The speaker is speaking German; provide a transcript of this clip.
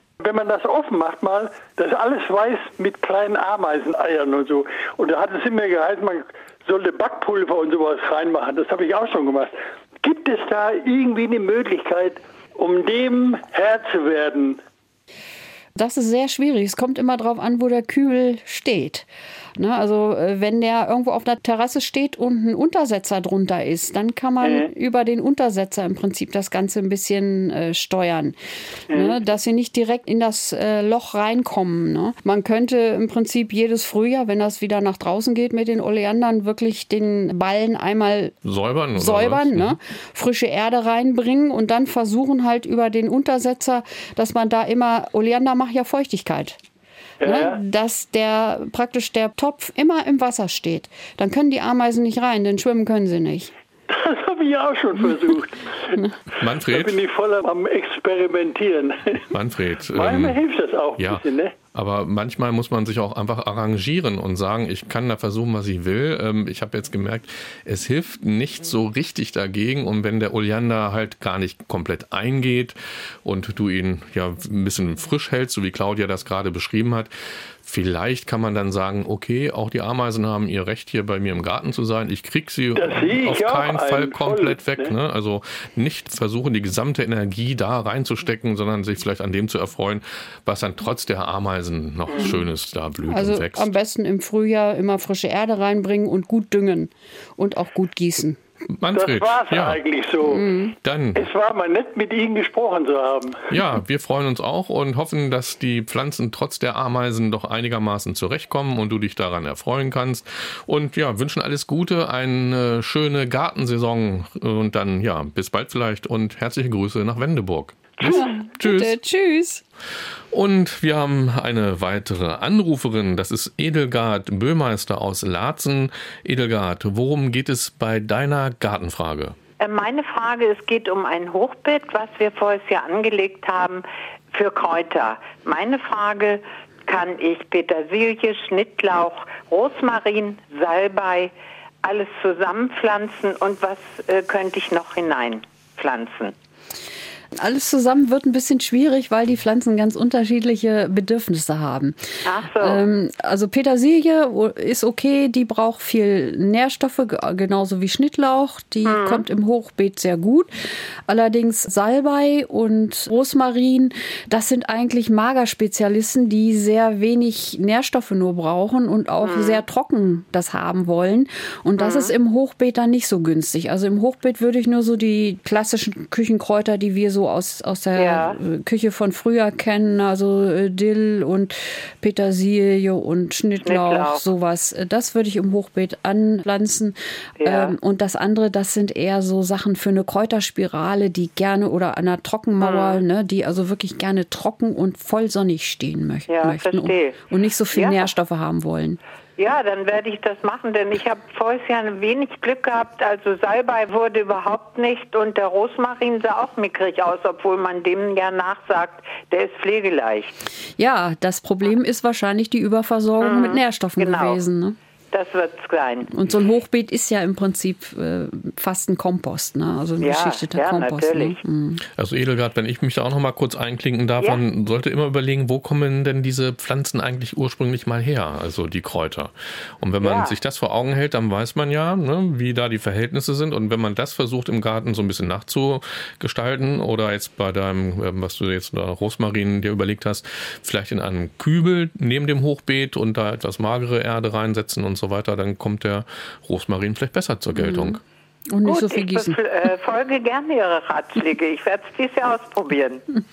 Wenn man das offen macht mal, das ist alles weiß mit kleinen Ameiseneiern und so. Und da hat es immer geheißen, man sollte Backpulver und sowas reinmachen. Das habe ich auch schon gemacht. Gibt es da irgendwie eine Möglichkeit, um dem Herr zu werden? Das ist sehr schwierig. Es kommt immer darauf an, wo der Kübel steht. Ne, also äh, wenn der irgendwo auf der Terrasse steht und ein Untersetzer drunter ist, dann kann man mhm. über den Untersetzer im Prinzip das Ganze ein bisschen äh, steuern, mhm. ne, dass sie nicht direkt in das äh, Loch reinkommen. Ne. Man könnte im Prinzip jedes Frühjahr, wenn das wieder nach draußen geht mit den Oleandern, wirklich den Ballen einmal säubern, säubern ne, mhm. frische Erde reinbringen und dann versuchen halt über den Untersetzer, dass man da immer Oleander macht ja Feuchtigkeit. Ja. Ne, dass der praktisch der Topf immer im Wasser steht. Dann können die Ameisen nicht rein, denn schwimmen können sie nicht. Das habe ich auch schon versucht. Manfred. Da bin ich voll am Experimentieren. Manfred. Manchmal ähm, hilft das auch ein ja, bisschen, ne? Aber manchmal muss man sich auch einfach arrangieren und sagen, ich kann da versuchen, was ich will. Ähm, ich habe jetzt gemerkt, es hilft nicht so richtig dagegen. Und wenn der Oleander halt gar nicht komplett eingeht und du ihn ja ein bisschen frisch hältst, so wie Claudia das gerade beschrieben hat, Vielleicht kann man dann sagen, okay, auch die Ameisen haben ihr Recht, hier bei mir im Garten zu sein. Ich kriege sie auf keinen Fall komplett voll, weg. Ne? Also nicht versuchen, die gesamte Energie da reinzustecken, sondern sich vielleicht an dem zu erfreuen, was dann trotz der Ameisen noch mhm. Schönes da blüht also und wächst. Am besten im Frühjahr immer frische Erde reinbringen und gut düngen und auch gut gießen. Manfred, das war es ja. eigentlich so. Mhm. Dann, es war mal nett, mit Ihnen gesprochen zu haben. Ja, wir freuen uns auch und hoffen, dass die Pflanzen trotz der Ameisen doch einigermaßen zurechtkommen und du dich daran erfreuen kannst. Und ja, wünschen alles Gute, eine schöne Gartensaison und dann ja, bis bald vielleicht und herzliche Grüße nach Wendeburg. Tschüss. Ja, tschüss. Bitte, tschüss. Und wir haben eine weitere Anruferin, das ist Edelgard Böhmeister aus Laatzen. Edelgard, worum geht es bei deiner Gartenfrage? Äh, meine Frage, es geht um ein Hochbeet, was wir vorher Jahr angelegt haben für Kräuter. Meine Frage, kann ich Petersilie, Schnittlauch, Rosmarin, Salbei, alles zusammenpflanzen und was äh, könnte ich noch hineinpflanzen? Alles zusammen wird ein bisschen schwierig, weil die Pflanzen ganz unterschiedliche Bedürfnisse haben. Ach so. Ähm, also Petersilie ist okay, die braucht viel Nährstoffe, genauso wie Schnittlauch. Die hm. kommt im Hochbeet sehr gut. Allerdings Salbei und Rosmarin, das sind eigentlich Magerspezialisten, die sehr wenig Nährstoffe nur brauchen und auch hm. sehr trocken das haben wollen. Und das hm. ist im Hochbeet dann nicht so günstig. Also im Hochbeet würde ich nur so die klassischen Küchenkräuter, die wir so so aus, aus der ja. Küche von früher kennen, also äh, Dill und Petersilie und Schnittlauch, Schnittlauch. sowas. Das würde ich im Hochbeet anpflanzen. Ja. Ähm, und das andere, das sind eher so Sachen für eine Kräuterspirale, die gerne oder an einer Trockenmauer, mhm. ne, die also wirklich gerne trocken und voll sonnig stehen möchten. Ja, möchten und, und, nicht so viel. Nährstoffe haben wollen. Ja, dann werde ich das machen, denn ich habe vorher Jahr wenig Glück gehabt. Also Salbei wurde überhaupt nicht und der Rosmarin sah auch mickrig aus, obwohl man dem ja nachsagt, der ist pflegeleicht. Ja, das Problem ist wahrscheinlich die Überversorgung mhm, mit Nährstoffen genau. gewesen. Ne? Das wird es sein. Und so ein Hochbeet ist ja im Prinzip äh, fast ein Kompost, ne? also ein ja, geschichteter ja, Kompost. Ne? Natürlich. Ne? Mhm. Also Edelgard, wenn ich mich da auch noch mal kurz einklinken darf, ja. man sollte immer überlegen, wo kommen denn diese Pflanzen eigentlich ursprünglich mal her, also die Kräuter. Und wenn man ja. sich das vor Augen hält, dann weiß man ja, ne, wie da die Verhältnisse sind. Und wenn man das versucht im Garten so ein bisschen nachzugestalten oder jetzt bei deinem, ähm, was du jetzt da Rosmarin dir überlegt hast, vielleicht in einem Kübel neben dem Hochbeet und da etwas magere Erde reinsetzen und so so weiter, dann kommt der Rosmarin vielleicht besser zur Geltung. Mhm. Und nicht Gut, so viel gießen. Ich äh, folge gerne Ihre Ratschläge. Ich werde es dieses Jahr ausprobieren.